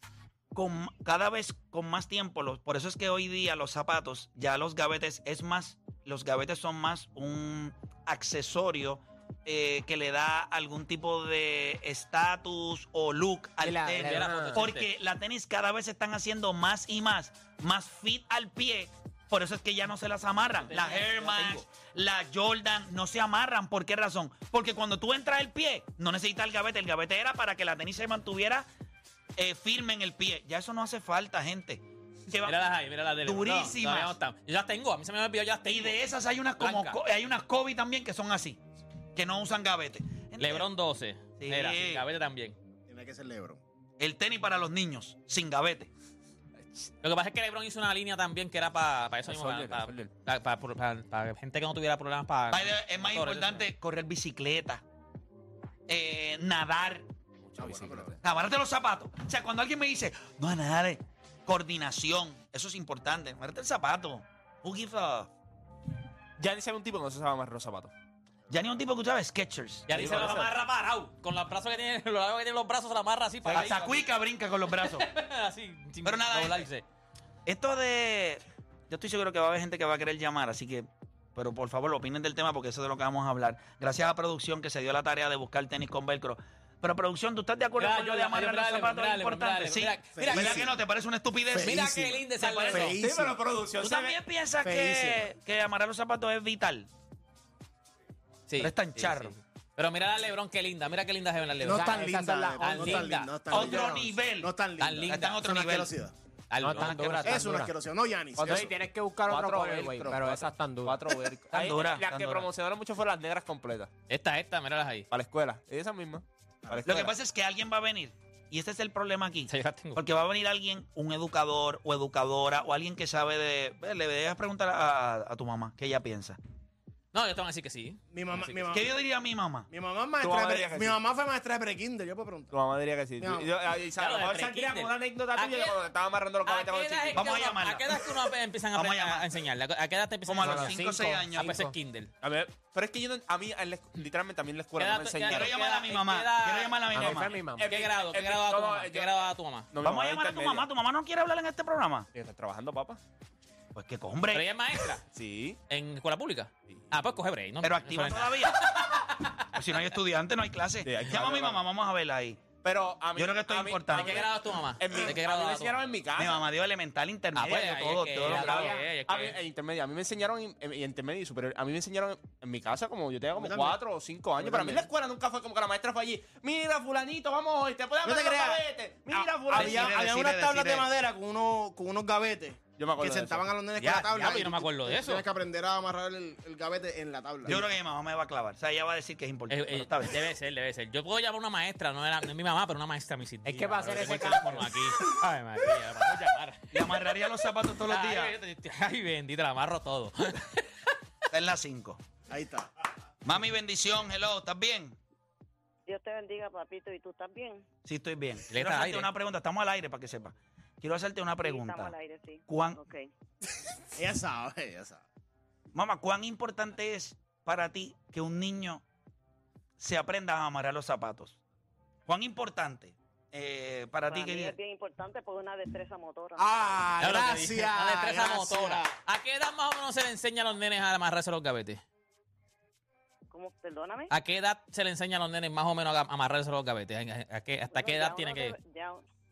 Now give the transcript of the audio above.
con, cada vez con más tiempo, los- por eso es que hoy día los zapatos, ya los gavetes es más, los gavetes son más un accesorio eh, que le da algún tipo de estatus o look al Y la- tenis. la- la- Porque la tenis cada vez se están haciendo más y más, más fit al pie. Por eso es que ya no se las amarran. Las Air Max, las Jordan, no se amarran. ¿Por qué razón? Porque cuando tú entras el pie, no necesitas el gavete. El gavete era para que la tenis se mantuviera eh, firme en el pie. Ya eso no hace falta, gente. Que va- Míralas ahí, míralas de Lebron. No, Durísimas. todavía no están. Yo las tengo, a mí se me olvidó, yo las tengo. y de esas hay unas como Blanca. co- hay unas Kobe también que son así, que no usan gavete. Gente, Lebron 12. Sí. Mira, y Gavete también. Tiene que ser Lebron. El tenis para los niños, sin gavete. Lo que pasa es que Lebron hizo una línea también que era para eso mismo, Soldier, para, Soldier. para- para- para- para gente que no tuviera problemas para... By the way, Es más motores, importante correr bicicleta, eh, nadar, Mucha bicicleta. Amárrate los zapatos. O sea, cuando alguien me dice, no a nadar, eh, coordinación, eso es importante. Amárrate el zapato. Who gives a. Ya dice un tipo que no se sabe amarrar los zapatos. Ya ni un tipo que usaba Sketchers. Ya dice, Sí, lo por eso. amarra parado. Con los brazos que tiene, lo largo que tiene los brazos, se la amarra así para... Hasta cuica brinca con los brazos. Así, sin Pero nada, doblarse. Esto de. Yo estoy seguro que va a haber gente que va a querer llamar, así que. Pero por favor, opinen del tema porque eso es de lo que vamos a hablar. Gracias a producción que se dio la tarea de buscar tenis con velcro. Pero producción, ¿tú estás de acuerdo Mira, con yo yo- de amarrar mira, los mira, zapatos? mira, Es importante. mira, Sí. mira, Mira, mira, que no, te parece una estupidez. Feísimo. Mira qué lindo Se parece. ese Sí, Feísimo. pero producción. ¿Tú se también ve- piensas que, Feísimo. que amarrar los zapatos es vital? Sí, Pero es tan sí, charro. sí. Pero mira la Lebron, qué linda. Mira qué linda se ven las No Lebron. Esa- tan esas linda. son las- eh, tan No linda. tan linda. no tan Otro linda. nivel. No tan Tan linda. linda. Está en otro Es una nivel. asquerosidad. Al- No, tan dura, tan Es una dura. asquerosidad. No, Yanis. Cuando eso. sí, tienes que buscar otro Cuatro colorway, velcro, pero cuatro- esas están duras. Cuatro velcro. Tan Ahí, dura, Las tan que dura. promocionaron mucho fueron las negras completas. Esta, esta, míralas ahí. Para la escuela. Esa misma. Para la Lo escuela. que pasa es que alguien va a venir Y ese es el problema aquí. Sí, yo las tengo. Porque va a venir alguien, un educador o educadora o alguien que sabe de. ve, Le dejas preguntar a, a tu mamá qué ella piensa. No, ellos te van a decir que sí. Mi mamá, Así mi que- mamá. ¿Qué yo diría a mi mamá? Mi mamá es Tu maestra mamá de diría que pre- Mi sí. mamá fue maestra de prekinder, yo puedo Tu preguntar. mamá diría que sí. No. Yo- yo- ay, Claro, ¿sabes? de Vamos a ver, Shakira, pre-kinder. con una anécdota ¿A tuya qué- cuando te estaba amarrando los ¿A cabetes qué, edad cuando es que chiquito. Vamos a uno- llamarla. ¿A qué edad es que uno empiezan a, Vamos a apre- a llamarla. enseñarle? ¿A qué edad te empiezan Como a enseñar? Ah, pues los 5 o 6 años. pues. A veces Kindle. A ver, pero es que yo no, a mí, en la escu- literalmente a mí en la escuela no me Quédate- Quiero enseñaron. quédate- llamar a mi mamá. Queda- Quiero llamar a mi A mí fue mamá. mi mamá. Eh, ¿Qué grado? ¿Qué eh, grado a tu no, mamá? yo- ¿Qué grado a tu mamá? No, mi Vamos mamá a llamar es a tu intermedia. mamá. ¿Tu mamá no quiere hablar en este programa? ¿Estás trabajando, papá? Pues que Pero hombre. ella es maestra Sí. en escuela pública. Sí. Ah, pues coge break. No, Pero No activa suena nada. todavía. Pues si no hay estudiante, no hay clase. Sí, hay que Llama a mi hablar. mamá, vamos a verla ahí. Pero a mí. Yo creo que esto es a mí- importante. ¿De qué a mí- grado es tu mamá? En mi, ¿De qué grado a mí me es tu mamá? enseñaron en mi casa. Mi mamá dio elemental, Ah, pues, intermedio, ahí todo, es que todo ella lo que sabe, había. ella es A que- mí, en intermedia, a mí me enseñaron en, en- en intermedia y superior. A mí me enseñaron en, en mi casa como yo tenía como Yo también. cuatro o cinco años. Yo Pero a mí en la también. escuela nunca fue como que la maestra fue allí. Mira, fulanito, vamos hoy, te puedes No te hablar los creas. cabetes. Mira, Ah, fulanito. había Decide, había decide, unas tablas de decide. madera con, unos- con unos gavetes Yo me que acuerdo. de eso. sentaban a los nenes Ya, con la tabla. ya, pero yo y no me tú- acuerdo de tú eso. Tienes que aprender a amarrar el, el gavete en la tabla. Yo creo que mi mamá me va a clavar. O sea, ella va a decir que es Eh, importante. eh, pero está bien. debe ser, debe ser. Yo puedo llamar a una maestra, no, era, no es mi mamá, pero una maestra me sirvió. Es que va a ser Tengo ese el teléfono cambio. aquí. Ay, María, vamos a llamar. Le amarraría los zapatos todos los días. Ay, ay, bendito, la amarro todo. Está en las 5. Ahí está. Mami, bendición. Hello, ¿estás bien? Dios te bendiga, papito, y tú también. Sí, estoy bien. Le Quiero está al hacerte aire. una pregunta. Estamos al aire para que sepa. Quiero hacerte una Sí, estamos al pregunta. Ah, aire, sí. ¿Cuán- Ok. Ella sabe, ella sabe. mamá, ¿cuán importante es para ti que un niño se aprenda a amarrar los zapatos? ¿Cuán importante eh, para, Para ti mí que... es bien importante porque es una destreza motora. Ah, Ya lo que dije, gracias. La destreza gracias. motora. ¿A qué edad más o menos se le enseña a los nenes a amarrarse los gavetes? ¿Cómo? Perdóname. Ah, ¿A qué edad se le enseña a los nenes más o menos a amarrarse los gavetes? ¿A qué- ¿Hasta Bueno, qué ya edad uno tiene que...? debe- ya-